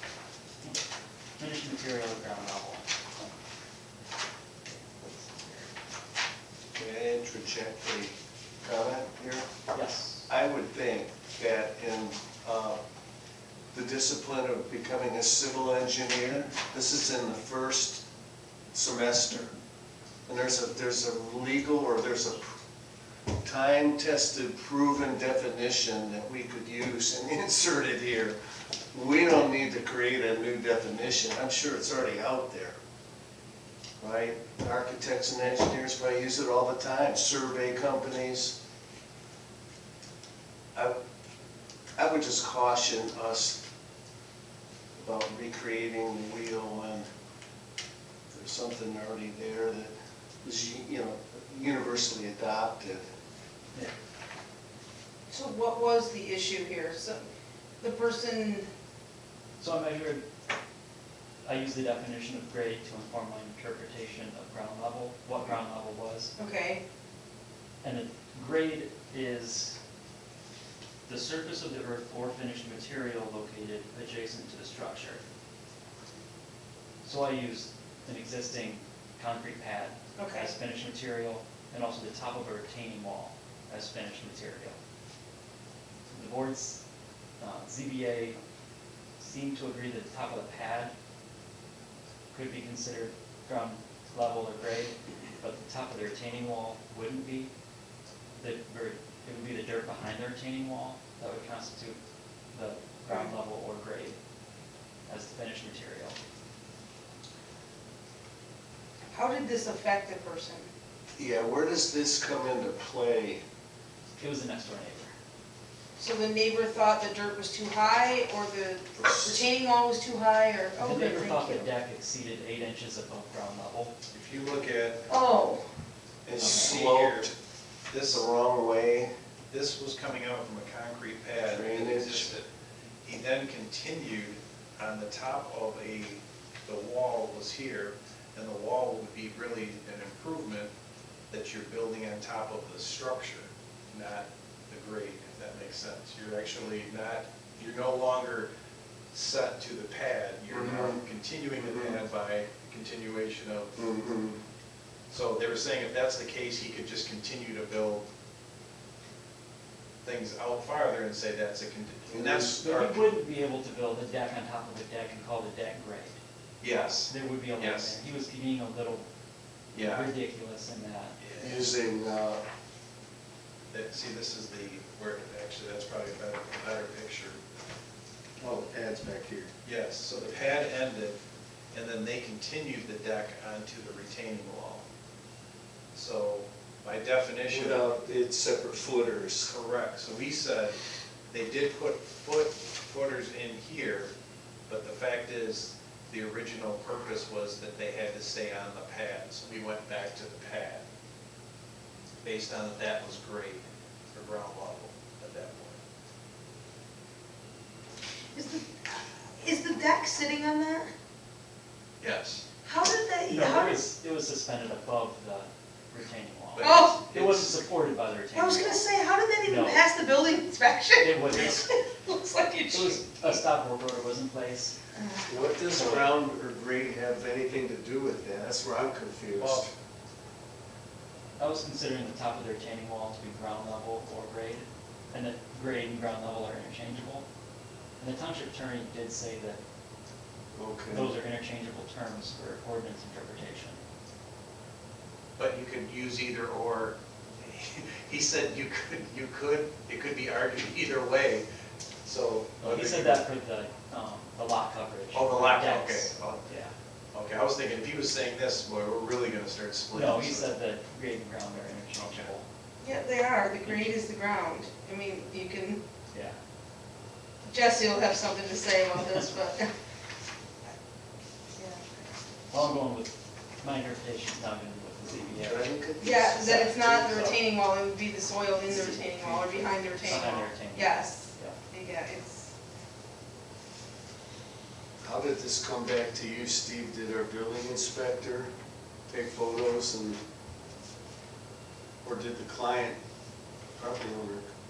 finished material at ground level. Can I interject a comment here? Yes, I would think that in uh, the discipline of becoming a civil engineer, this is in the first semester. And there's a, there's a legal or there's a time-tested proven definition that we could use and insert it here. We don't need to create a new definition. I'm sure it's already out there. Right? Architects and engineers probably use it all the time, survey companies. I, I would just caution us about recreating the wheel when there's something already there that is, you know, universally adopted. So what was the issue here? So the person, so I measured, I used the definition of grade to inform my interpretation of ground level, what ground level was. okay, And a grade is the surface of the earth or finished material located adjacent to the structure. So I used an existing concrete pad Okay. as finished material, and also the top of a retaining wall as finished material. The board's uh, ZBA seemed to agree that the top of the pad could be considered ground level or grade, but the top of the retaining wall wouldn't be. The, or it would be the dirt behind the retaining wall that would constitute the ground level or grade as the finished material. how did this affect the person? Yeah, where does this come into play? It was the next door neighbor. So the neighbor thought the dirt was too high, or the retaining wall was too high, or, oh, The good, neighbor thought the thank you. deck exceeded eight inches above ground level. If you look at Oh, it See here. sloped this the wrong way, This was coming out from a concrete pad that Drainage. existed. He then continued on the top of a, the wall was here, and the wall would be really an improvement that you're building on top of the structure, not the grade, if that makes sense. You're actually not, you're no longer set to the pad, you're now Mhm. continuing the pad by continuation of Mhm. so they were saying if that's the case, he could just continue to build things out farther and say that's a, con- and that's, our- But you wouldn't be able to build a deck on top of a deck and call the deck grade. yes, There would be a line there. Yes. He was being a little yeah. ridiculous in that. Yeah. using, uh, That- See, this is the, where, actually, that's probably a better, a better picture. oh, the pad's back here. Yes, so the pad ended, and then they continued the deck onto the retaining wall. So by definition. Without its separate footers. Correct, so he said, they did put foot, footers in here, but the fact is, the original purpose was that they had to stay on the pad, so we went back to the pad. Based on that that was grade, or ground level at that point. is the, is the deck sitting on that? Yes. How did they, No, how it did, was, it was suspended above the retaining wall. but Oh! it's- It wasn't supported by the retaining wall. I was gonna say, how did that even No. pass the building inspection? It was- Looks like you It was, a stop work order was in place. What does ground or grade have anything to do with that? That's where I'm Well, confused. I was considering the top of the retaining wall to be ground level or grade, and that grade and ground level are interchangeable. And the township attorney did say that Okay. those are interchangeable terms for ordinance interpretation. But you could use either or, he said you could, you could, it could be argued either way, so. He said that for the, um, the lot coverage. Oh, the lot, okay, decks. well, Yeah. Okay, I was thinking, if he was saying this, boy, we're really gonna start splitting. No, he said that grade and ground are interchangeable. Yeah, they are, the grade is the ground. I mean, you can, Yeah. Jesse will have something to say about this, but. Well, I'm going with, my interpretation's not gonna be with the ZBA. Can I look at this? Yeah, that it's not the retaining wall, it would be the soil in the retaining wall or behind the retaining Behind the wall. retaining wall. Yes, Yeah. yeah, it's, How did this come back to you, Steve? Did our building inspector take photos and, or did the client, property owner,